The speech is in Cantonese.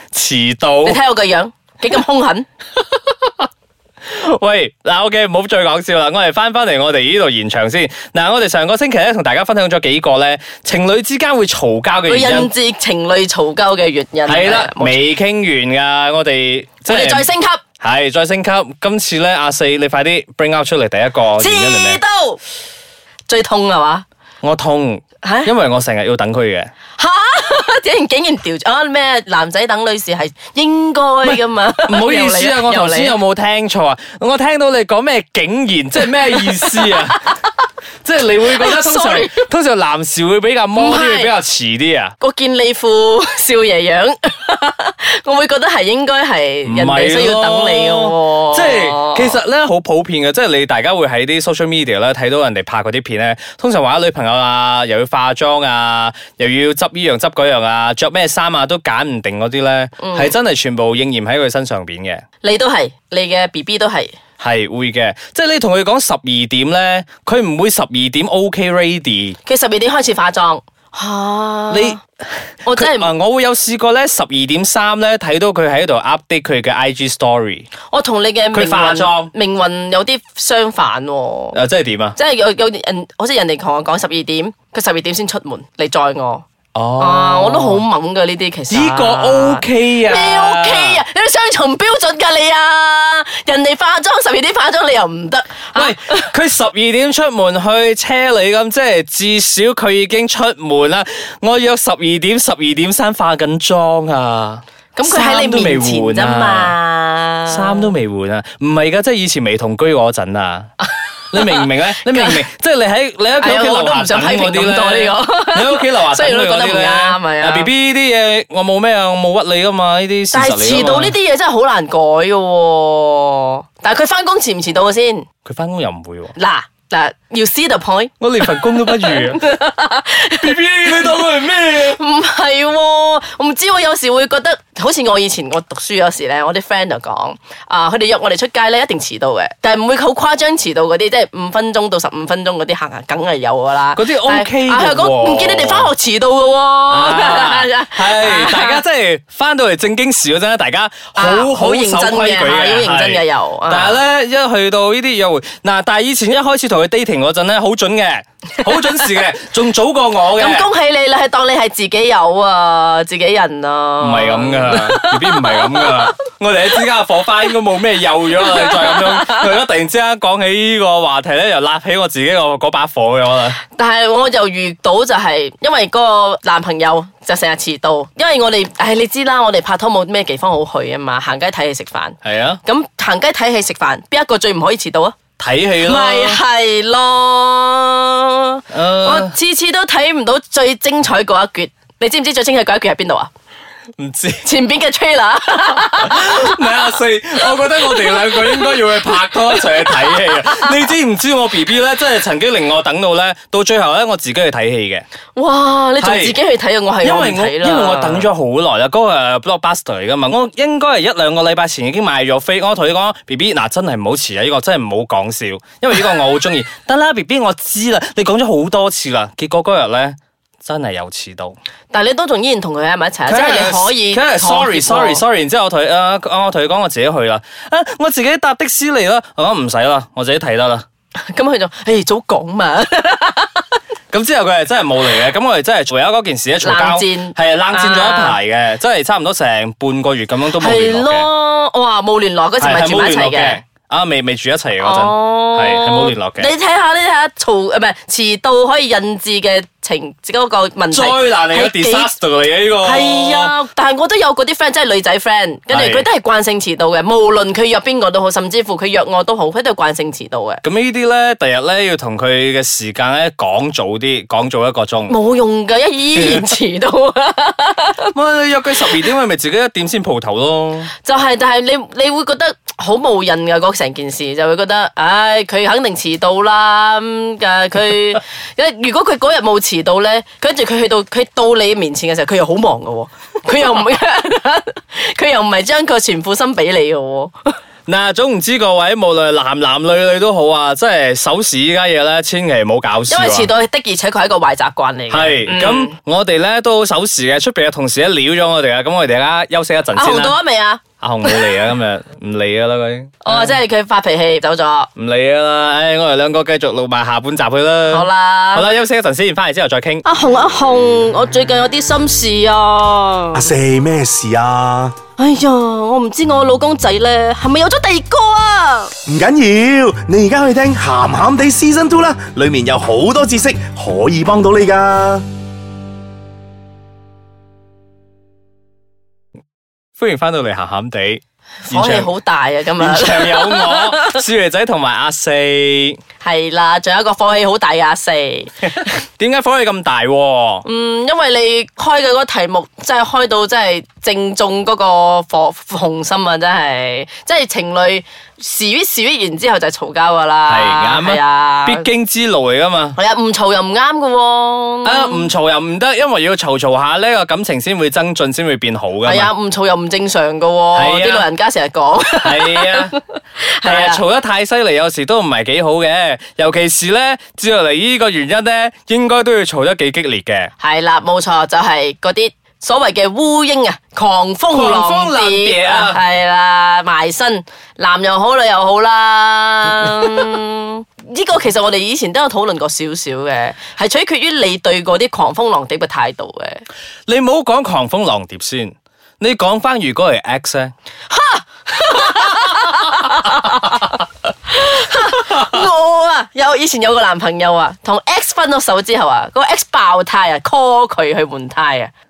遲到你，睇我個樣幾咁兇狠，喂，嗱，OK，唔好再講笑啦，我哋翻翻嚟我哋呢度現場先。嗱，我哋上個星期咧同大家分享咗幾個咧情侶之間會嘈交嘅會原引因，致情侶嘈交嘅原因。係啦，冇未傾完啊噶，我哋即我哋再係升級，係再升級。今次咧，阿四你快啲 bring out 出嚟第一個原因係遲咩？到最痛係嘛？我痛嚇，因為我成日要等佢嘅。吓， 竟然竟然調啊咩男仔等女士係應該噶嘛？ 唔好意思啊，又嚟我頭先又有嚟冇聽錯啊？我聽到你講咩竟然，即係咩意思啊？ 即係你會覺 得通常 Sorry 通常男士會比較唔 m 啲，係會比較遲啲啊？我見你副少爺樣， 我會覺得係應該係唔人哋係需要等你嘅咯喎。即係其實咧好普遍嘅，即係你大家會喺啲 social media 咧睇到人哋拍嗰啲片咧，通常話女朋友啊，又要化妝啊，又要執呢樣執嗰樣啊，着咩衫啊都揀唔定嗰啲咧，嗯係真係全部應驗喺佢身上邊嘅。你都係，你嘅 B B 都係，係會嘅，即係你同佢講十二點咧，佢唔會十二點 OK ready。佢十二點開始化妝。吓、你啊我真佢係啊，我會有試過咧，十二點三咧睇到佢喺度 update 佢嘅 IG story，我同你嘅佢命化妝運命運有啲相反喎、啊，即係點啊？即係有有人，好似人哋同我講十二點，佢十二點先出門嚟載我。啊，哦，我都好猛噶呢啲其實。呢個 OK 啊，你 OK 啊？你都雙重標準㗎你啊！人哋化妝十二點化妝，你又唔得。啊喂，佢十二點出門去車你咁，即係至少佢已經出門啦。我約十二點、十二點三化緊妝啊，咁佢喺你面前啫衫嘛，都未換啊，衫都未換啊，唔係噶，即係以前未同居嗰陣 啊。你明唔明咧？你明唔明？即係你喺你喺佢屋企哎呀樓我都唔下想等嗰啲批評咁多咧，呢 個你喺屋企樓 下等雖然佢我覺嗰得啲唔咧，啱係啊 B B 啲嘢我冇咩啊，我冇屈你噶嘛，呢啲事但係實嚟遲㗎嘛到呢啲嘢真係好難改嘅喎、但係佢翻工遲唔遲到嘅先？佢翻工又唔會喎。嗱嗱，要 see the point。我連份工都不如。B 啊 B，你當我係咩啊？唔係喎，我唔知我有時會覺得，好似我以前我讀書有時咧，我啲 friend 就講，啊佢哋約我哋出街咧一定遲到嘅，但係唔會好誇張遲到嗰啲，即係五分鐘到十五分鐘嗰啲行行梗係有噶啦。嗰啲 OK 嘅喎但係啊佢講唔見你哋翻學遲到 嘅喎，啊係大家真係翻到嚟正經事嗰陣咧，大家好啊好好認守真嘅規矩係嘅，好認真嘅係又啊但係咧，一去到呢啲約會，嗱，但係以前一開始同佢 dating 嗰陣咧，好準嘅，好準時 嘅，仲早過我嘅。咁恭喜你啦，係當你係自己有啊，自己人啊，唔係咁。噶，B B 唔係咁噶。我哋之間嘅火花應該冇咩幼咗啦，再咁 樣，佢而家突然之間講起呢個話題咧，又揦起我自己個嗰把火咗啦。但係我就遇到就係、因為個男朋友就成日遲到，因為我哋，唉，你知啦，我哋拍拖冇咩地方好去啊嘛，行街睇戲食飯。係啊，咁行街睇戲食飯，邊一個最唔可以遲到啊？睇戲咯。咪係咯，我誒，次次都睇唔到最精彩嗰一橛。你知唔知最精彩嗰一橛喺邊度啊？唔知。前邊嘅 trailer，唔係啊阿四，我覺得我哋兩個應該要去拍拖一齊去睇戲 啊！你知唔知我 B B 咧，真係曾經令我等到咧，到最後咧，我自己去睇戲嘅。哇！你仲係自己去睇啊？我係因我為唔我睇因啦，為我等咗好耐啦，嗰、個係 blockbuster 嚟噶嘛，我應該係一兩個禮拜前已經買咗飛。我同你講，B B 嗱真係唔好遲啊！呢、個真係唔好講笑，因為呢個我好中意。得啦，B B 我知啦，你講咗好多次啦，結果嗰日咧。真係有遲到，但係你都仲依然同佢喺埋一齊啊，即係你可以佢係妥協喎 sorry sorry sorry，然之後我同佢啊，我同佢講我自己去啦，啊我自己搭的士嚟啦，啊我講唔使啦，我自己睇得啦。咁佢就誒早講嘛，咁之後佢係真係冇嚟嘅，咁我哋真係唯有嗰件事咧嘈交，冷戰啊係冷戰咗一排嘅，真係差唔多成半個月咁樣都冇聯係絡嘅，咯，我話冇聯絡嗰時咪係住埋一齊係冇聯絡嘅嘅。啊未未住一齊嘅嗰陣，哦，係係冇聯絡嘅。你睇下呢，睇下嘈，唔係遲到可以引致嘅情嗰個問題災難嚟嘅係幾 disaster 嚟嘅呢個。係，啊，但係我都有嗰啲 friend 真係女仔 friend，跟住係佢都係慣性遲到嘅，無論佢約邊個都好，甚至乎佢約我都好，佢都係慣性遲到嘅，咁呢啲咧，第日咧要同佢嘅時間咧講早啲，講早一個鐘。冇用噶，一依然遲到啊！咁啊你約佢十二點，咪咪自己一點先蒲頭咯。就係、但係你你會覺得好冇癮㗎嗰成件事，就會覺得，唉，佢肯定遲到啦，咁嘅佢， 因為如果佢嗰日冇遲到咧，跟住佢去到佢到你面前嘅時候，佢又好忙㗎喎，佢又唔 佢又唔係將佢全副心俾你㗎喎，嗱，總唔知各位，無論男男女女都好啊，即係守時依家嘢咧，千祈唔好搞事因啊。為遲到的而且確係一個壞習慣嚟嘅。係嗯咁，我哋咧都好守時嘅，出邊嘅同事咧撩咗我哋啦，咁我哋而家休息一陣阿先紅到啦。咗未啊？阿紅冇嚟啊，今日唔嚟噶啦佢，哦，即係佢發脾氣走咗，唔嚟噶啦，唉，我哋兩個繼續錄埋下半集去啦。好，啦。好啦，休息一陣先，翻嚟之後再傾。阿紅阿紅，我最近有啲心事啊阿！四咩事啊？哎呀，我唔知我老公仔咧係咪有咗第二個啊？唔緊要，你而家去聽鹹鹹地 Season Two 啦，裏面有好多知識可以幫到你噶。歡迎翻到嚟鹹鹹地，現火氣場好大啊！今日現場有 我少爺仔同埋阿四，點係啦，仲有一個火氣好大嘅阿四。解火氣咁大喎？嗯，因為你開嘅嗰個題目真係開到真係正中嗰個火紅心啊！真係，即係情侶 sweet sweet 完之後就係嘈交噶係啦。啱係啊，啊，必經之路嚟噶嘛。係啊，唔嘈又唔啱噶喎。啊，唔嘈又唔得，因為要嘈嘈下呢個感情先會增進，先會變好噶係啊，嘛。唔嘈又唔正常噶係啊喎，啲老人家成日講。係 啊，但係嘈得太犀利，有時都唔係幾好嘅。尤其是咧，接落嚟呢個原因咧，應該都要嘈得幾激烈嘅。係啦，冇錯，就係嗰啲所謂嘅烏蠅啊，狂風狂風浪浪蝶蝶啊，啊係啦，埋身，男又好，女又 好啦。嗯呢個其實我哋以前都有討論過少少嘅，係取決於你對嗰啲狂風浪蝶嘅態度嘅。你唔好講狂風浪蝶先，你講翻如果係 X 咧，我啊，有以前有個男朋友啊，同 X 分咗手之後啊，個 X 爆胎啊，call 佢去換胎啊，